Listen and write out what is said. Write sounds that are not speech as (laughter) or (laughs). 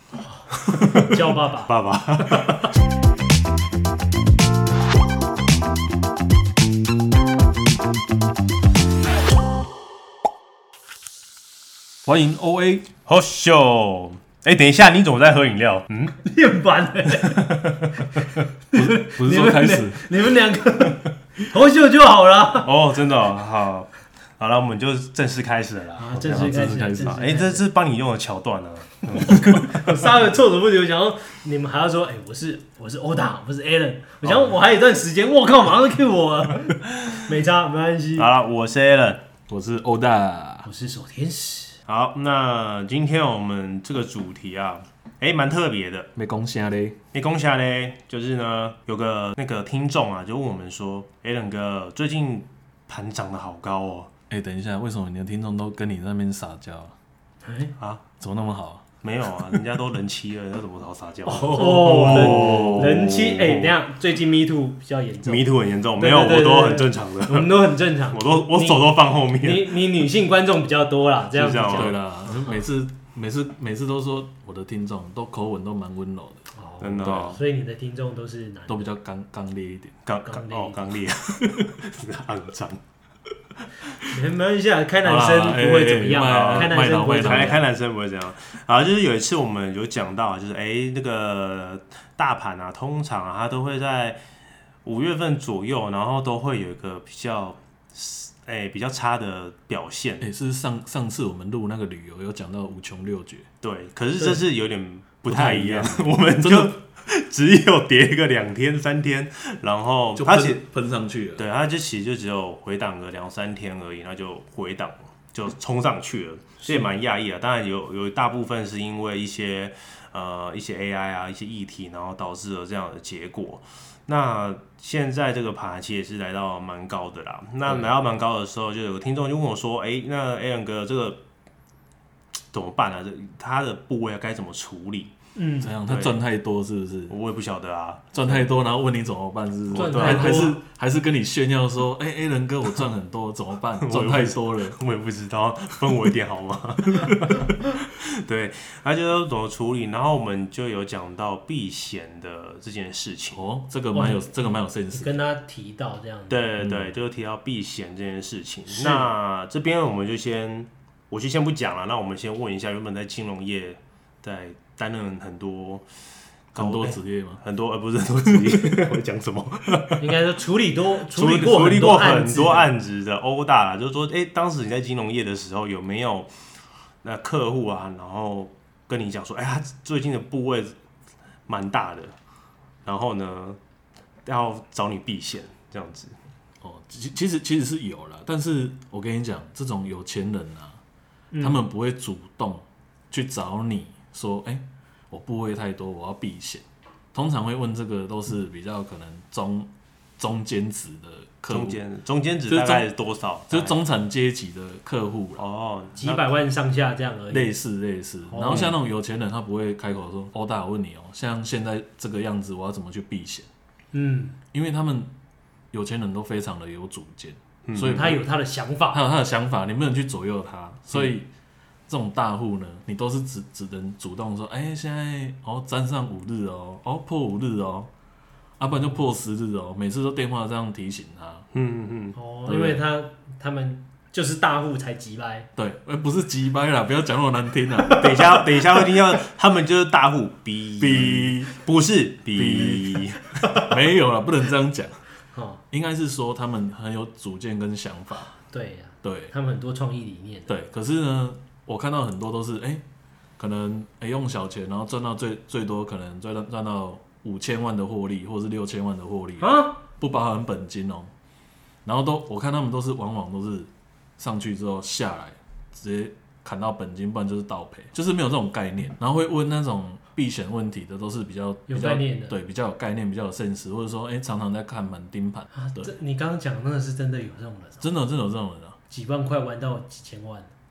(laughs) 叫爸爸。爸爸。欢迎 O A 好秀。哎、等一下，你怎么在喝饮料？嗯，面板、欸， (laughs) 不是说开始，你们两个 (laughs) 投秀就好了。哦，真的哦、好，好了，我们就正式开始了啦。啊，正式开始，正式哎、这是帮你用的桥段啊。 (laughs) 我稍微措手不及，我想说你们还要说，哎、我是我是欧达，我是 Alan，我想我还有一段时间，我靠，马上就 Q 我 (laughs) 了，没差，没关系。好了，我是 Alan。我是欧大，我是守天使，好，那今天我们这个主题啊，哎、蛮特别的。没贡献嘞，你恭喜啊嘞，就是呢，有个那个听众啊，就问我们说，哎、冷哥，最近盘涨得好高哦，哎、等一下，为什么你的听众都跟你那边撒娇？哎、怎么那么好？没有啊，人家都人妻了，要怎么好撒娇？哦，人人妻，哎、等一下最近 Me (laughs) Too 比较严重，迷途很严重，没对有，对我对都对很正常的，我们都很正常我。都我手都放后面。你你女性观众比较多啦，这样是子这样讲哦对啦，每次每次每次都说我的听众都口吻都蛮温柔的，真的哦哦，所以你的听众都是男的都比较刚刚烈一点。刚刚刚烈哦， (laughs) 刚烈，肮脏，没没关系啊，开男好生啦不会怎么样哎啊，哎开男生不会麦怎么当开样。开男生不会这样。啊，就是有一次我们有讲到，就是哎、那个大盘啊，通常啊，它都会在五月份左右，然后都会有一个比较，哎、比较差的表现哎、。是上上次我们录那个旅游有讲到五穷六绝，对，可是这是有点不太一样，(laughs) 不我们真就只有跌个两天三天，然哦后就它其喷喷上去了。对啊它就其实就只有回档个两三天而已，然后就回档了就冲上去了，这也蛮讶异啊。当然有有一大部分是因为一些呃一些 AI 啊一些议题，然后导致了这样的结果。那现在这个爬其实也是来到蛮高的啦。那来到蛮高的时候，就有个听众就问我说：“哎、那 a n 哥这个怎么办啊？这他的部位该怎么处理？嗯，哦怎样？他对赚太多是不是？我也不晓得啊。赚太多，然后问你怎么办是不赚是？太还多还是还是跟你炫耀说，哎、哎，人哥我赚很多，怎么 (laughs) 办？赚太多了。我也不知道，分我一点好吗？ (laughs) 对，他就说怎么处理，然后我们就有讲到避险的这件事情。哦，这个蛮有这个蛮有 sense 的。跟他提到这样子，对对嗯对，就提到避险这件事情。那这边我们就先，我就先不讲了。那我们先问一下，原本在金融业在担任很多高哦很多哎职业嘛，很多呃不是很多职业， (laughs) 我讲什么？应该说处理多处理处理很过案很子，多案子的殴打啦，就是说，哎、当时你在金融业的时候有没有那客户啊，然后跟你讲说，哎、他最近的部位蛮大的，然后呢要找你避险这样子，哦，其其实其实是有了，但是我跟你讲，这种有钱人啊，嗯他们不会主动去找你说，哎、我部位太多，我要避险。通常会问这个都是比较可能中中间值的客户中，间中间值就是大概是多少？就大是概中产阶级的客户啦，哦，几百万上下这样而已。类似类似。哦然后像那种有钱人，他不会开口说，欧大，我问你哦、像现在这个样子，我要怎么去避险？嗯，因为他们有钱人都非常的有主见，嗯所以他有他的想法，他有他的想法，你不能去左右他。所以、这种大户呢，你都是只只能主动说，哎、现在哦沾上五日哦，哦破五日哦，啊不然就破十日哦，每次都电话这样提醒他。嗯嗯哦，对因为他他们就是大户才急掰，对，哎、不是急掰啦，不要讲那么难听啊啦。嗯，等一下等一下会听到他们就是大户逼，逼不是啊逼， (laughs) 没有啦，不能这样讲，哦，应该是说他们很有主见跟想法。对呀，对，他们很多创意理念，对，可是呢，我看到很多都是哎、可能哎、用小钱，然后赚到最最多可能赚到赚到五千万的获利，或者是六千万的获利，啊，不包含本金哦。然后都我看他们都是往往都是上去之后下来直接砍到本金，不然就是倒赔，就是没有这种概念。然后会问那种避险问题的，都是比较有比较概念的对，比较有概念，比较有 sense，或者说哎、常常在看满盯盘，啊对这你刚刚讲的那个是真的有这种人哦，真的真的有这种人啊。几万块玩到几千万，